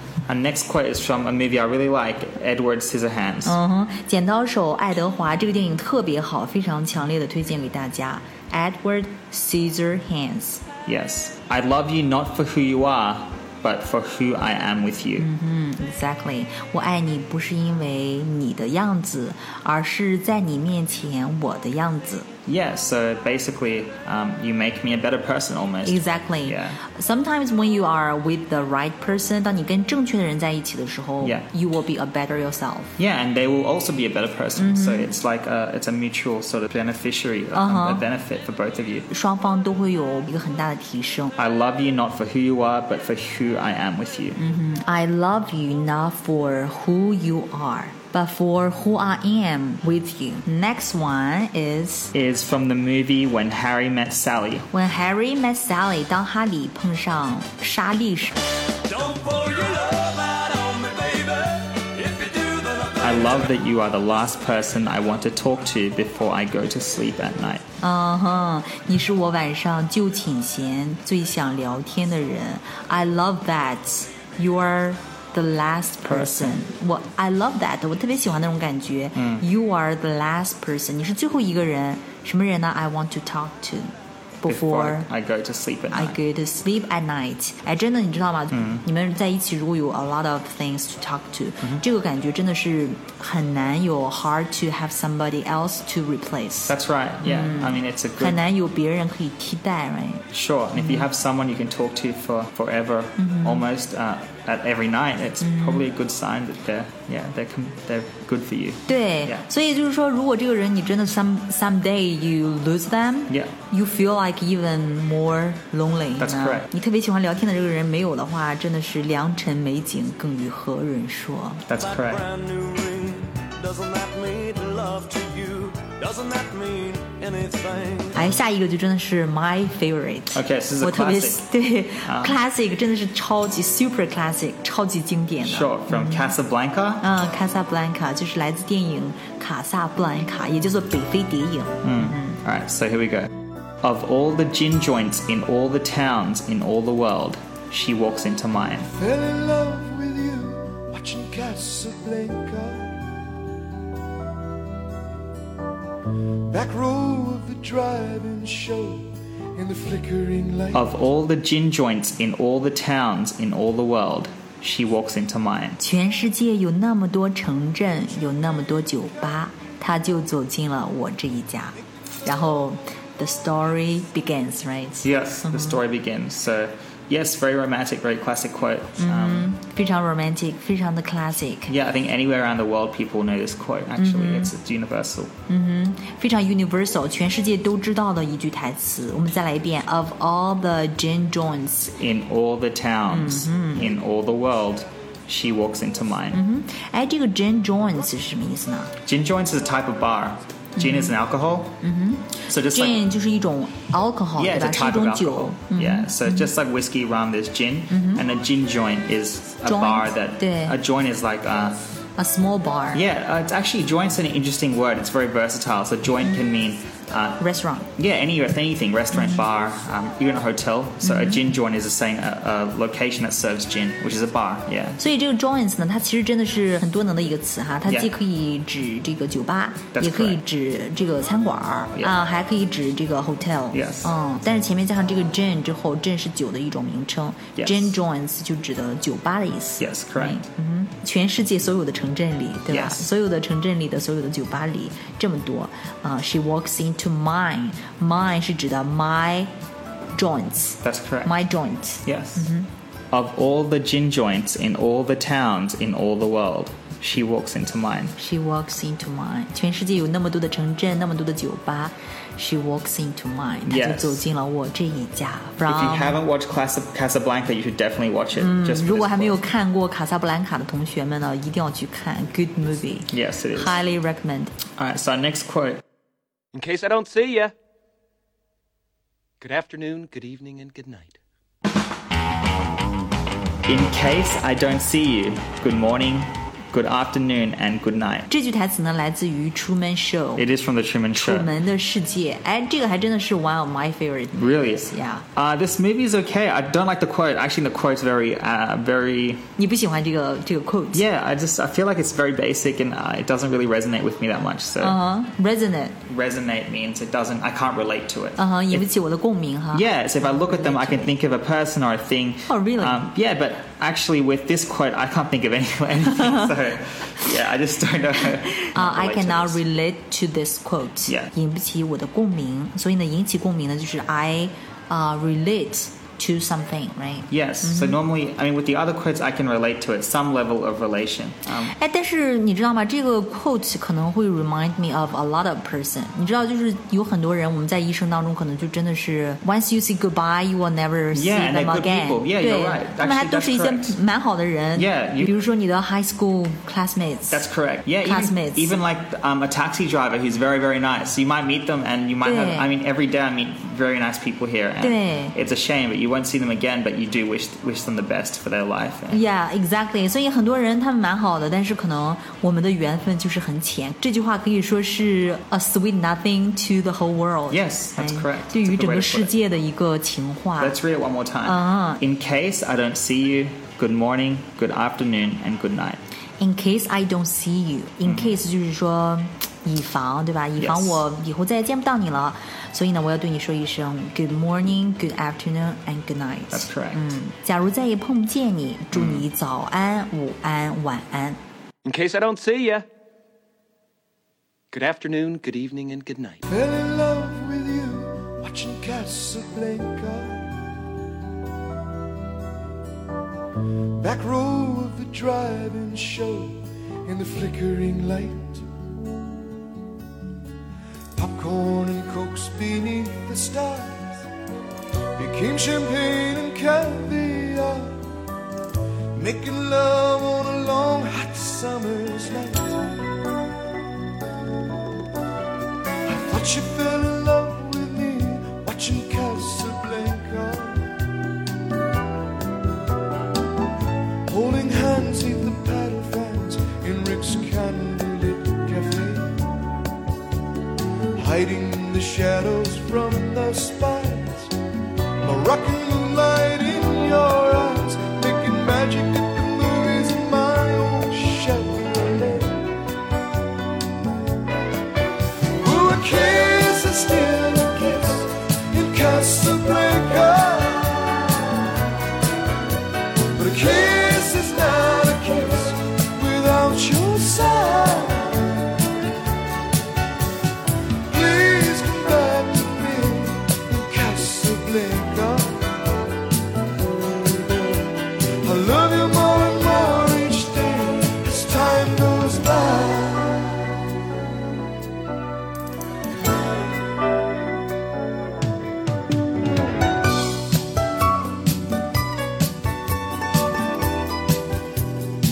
Our next quote is from a movie I really like, Edward Scissorhands. 嗯哼，《剪刀手爱德华》这个电影特别好，非常强烈的推荐给大家。Edward Scissorhands， Yes. I love you not for who you are, but for who I am with you. 嗯，exactly，我爱你不是因为你的样子，而是在你面前我的样子。 Yeah, so basically, um, you make me a better person almost. Exactly. Yeah. Sometimes when you are with the right person，当你跟正确的人在一起的时候 Yeah. you will be a better yourself。 Yeah, and they will also be a better person. So it's like a, it's a mutual sort of beneficiary, um, Mm-hmm. Uh-huh. a benefit for both of you. 双方都会有一个很大的提升。 I love you not for who you are, but Mm-hmm. for who I am with you. I love you not for who you are, but for who I am with you. Next one is is from the movie When Harry Met Sally. When Harry Met Sally，当哈里碰上莎莉时。 Don't pour your love out on me, baby. If you do, then I'll I love that you are the last person I want to talk to before I go to sleep at night. 嗯哼，你是我晚上就寝前最想聊天的人。I love that you are the last person 我 I love that，我特别喜欢那种感觉。嗯，You are the last person，你是最后一个人。什么人呢？I want to talk to before I go to sleep at I night. go to sleep at night。哎，真的，你知道吗？嗯你们在一起如果有 a lot of things to talk to，、这个感觉真的是很难有 hard to have somebody else to replace， That's right. Yeah. Mm. I mean, it's a 很 good 难有别人可以替代，right？ sure. And if Mm-hmm. you have someone you can talk to for forever, almost uh, at every night, it's Mm-hmm. probably a good sign that they're yeah they're com- they're good for you. 对 Yeah. 所以就是说，如果这个人你真的 some someday you lose them，、 Yeah. you feel like even more lonely 呢。 That's correct. 你特别喜欢聊天的这个人没有的话，真的是良辰美景，更与何人说？ That's That correct. brand new ring. Doesn't that mean love to you? Doesn't that mean anything? 哎，下一个就真的是 my favorite。 Okay, this is a 我特别 classic. 啊对、classic 真的是超级 super classic，超级经典的。 Sure. From Casablanca. 嗯，卡萨布兰卡就是来自电影《卡萨布兰卡》，也叫做《北非谍影》。 All right. So here we go. Of all the gin joints in all the towns in all the world, she walks into mine. Fell in love with you watching Casablanca. Back row of the drive-in show in the flickering light. Of all the gin joints in all the towns in all the world, she walks into mine. 全世界有那么多城镇，有那么多酒吧，他就走进了我这一家。然后，the story begins，right？ Yes, the story begins. So, yes, very romantic, very classic quote. Um, 非常 romantic，非常的 classic， yeah, I think anywhere around the world people know this quote. Actually, it's, it's universal. 非常 universal，全世界都知道的一句台词。我们再来一遍：Of all the gin joints， In all the towns, in all the world, she walks into mine. 哎，这个 gin joints 是什么意思呢 Gin joints is a type of bar. Gin is an alcohol. So just Mm-hmm. ？gin like 就是一种 alcohol， yeah, it's 对吧？ a 是一 type of 种酒嗯 alcohol.。Yeah, so Mm-hmm. just like whiskey, rum, there's gin, and a gin joint is a Joint, bar that 对。 a joint is like uh, A small bar Yeah, uh, it's actually joint's an interesting word. It's very versatile. So joint can mean uh, restaurant， yeah, any anything, restaurant, Mm-hmm. bar, um, even a hotel. So a gin joint is a saying a, a location that serves gin, which is a bar. Yeah, 所以这个 joints 呢，它其实真的是很多能的一个词哈，它 Yeah. 既可以指这个酒吧 That's 也可以指这个餐馆儿 Yeah. 啊，还可以指这个 hotel。 Yes. 嗯，但是前面加上这个 gin 之后，gin 是酒的一种名称 Yes. gin joints 就指的酒吧的意思。 Yes, correct. 嗯哼，全世界所有的城镇里，对吧 Yes. 所有的城镇里的所有的酒吧里，这么多啊、s h e walks into mine。mine 是指的 my joints。 that's correct. My joints， yes. Of all the gin joints in all the towns in all the world, she walks into mine. She walks into mine。全世界有那么多的城镇，那么多的酒吧。She walks into mine。她 Yes. 就走进了我这一家。 If you From haven't watched Casa- Casablanca, you should definitely watch it. just for 如果 this 还没有 quote. 看过《卡萨布兰卡》的同学们呢，一定要去看，good movie。 Yes, it is. Highly recommend。 All right, so our next quote In case I don't see ya. Good afternoon, good evening, and good night. In case I don't see you, good morning, good afternoon, and good night. 这句台词呢，来自于《Truman Show》 It is from the Truman 楚 Show. 门的世界。哎，这个还真的是 one of my favorite。 Really? Yeah. Uh, this movie is okay. I don't like the quote. Actually, the quote's very, uh, very. 你不喜欢这个这个 quote？ Yeah, I just I feel like it's very basic and uh, it doesn't really resonate with me that much. So 嗯哼，resonant， resonate means it doesn't. I can't relate to it. 嗯哼，引不起我的共鸣哈。 Yeah, so if I look at them, I can think of a person or a thing. Oh, really? Um, yeah, but actually, with this quote, I can't think of any- anything. so, yeah, I just don't know. Uh, Can't I relate to cannot this. relate to this quote，、 Yeah. 引不起我的共鸣。所以呢，引起共鸣呢，就是 I 啊、relate to something, right? Yes. Mm-hmm. So normally, I mean, with the other quotes, I can relate to it some level of relation. Um, 哎，但是你知道吗？这个 quote 可能会 remind me of a lot of person。你知道，就是有很多人，我们在一生当中可能就真的是 once you say goodbye, you will never see Yeah, and them they're good again。 people. Yeah, 对 you're right. 他们还 Actually, 都是一些 that's correct. 蛮好的人。 Yeah, you- 比如说你的 high school classmates。 that's correct. Yeah. Even, Classmates. even like um, a taxi driver who's very very nice. You might meet them, and you might have. Yeah. I mean, every day I meet very nice people here. And Yeah. It's a shame, but you won't see them again. But you do wish wish them the best for their life. And- Yeah, exactly. 所以很多人他们蛮好的，但是可能我们的缘分就是很浅。这句话可以说是 a sweet nothing to the whole world. Yes, that's 哎 correct. 对于 That's a good way to put it. 整个世界的一个情话。 Let's read it one more time. In case I don't see you, good morning, good afternoon, and good night. In case I don't see you, in case 就是说嗯以防，对吧？以防我以后再也见不到你了，所以呢，我要对你说一声 Good morning, Good afternoon, and Good night. That's correct. 嗯，假如再也碰不见你，祝你早安、午安、晚安。 In case I don't see you. Good afternoon, good evening, and good night. Fell in love with you watching Casablanca. Back row of the drive-in show in the flickering light. Popcorn and cokes beneath the stars became champagne and caviar. Making love on a long hot summer's night. I thought you fell in love with me watching Casablanca. Holding hands in the paddle fans in Rick's candlelit cafe. Hiding in the shadows from the spies. Moroccan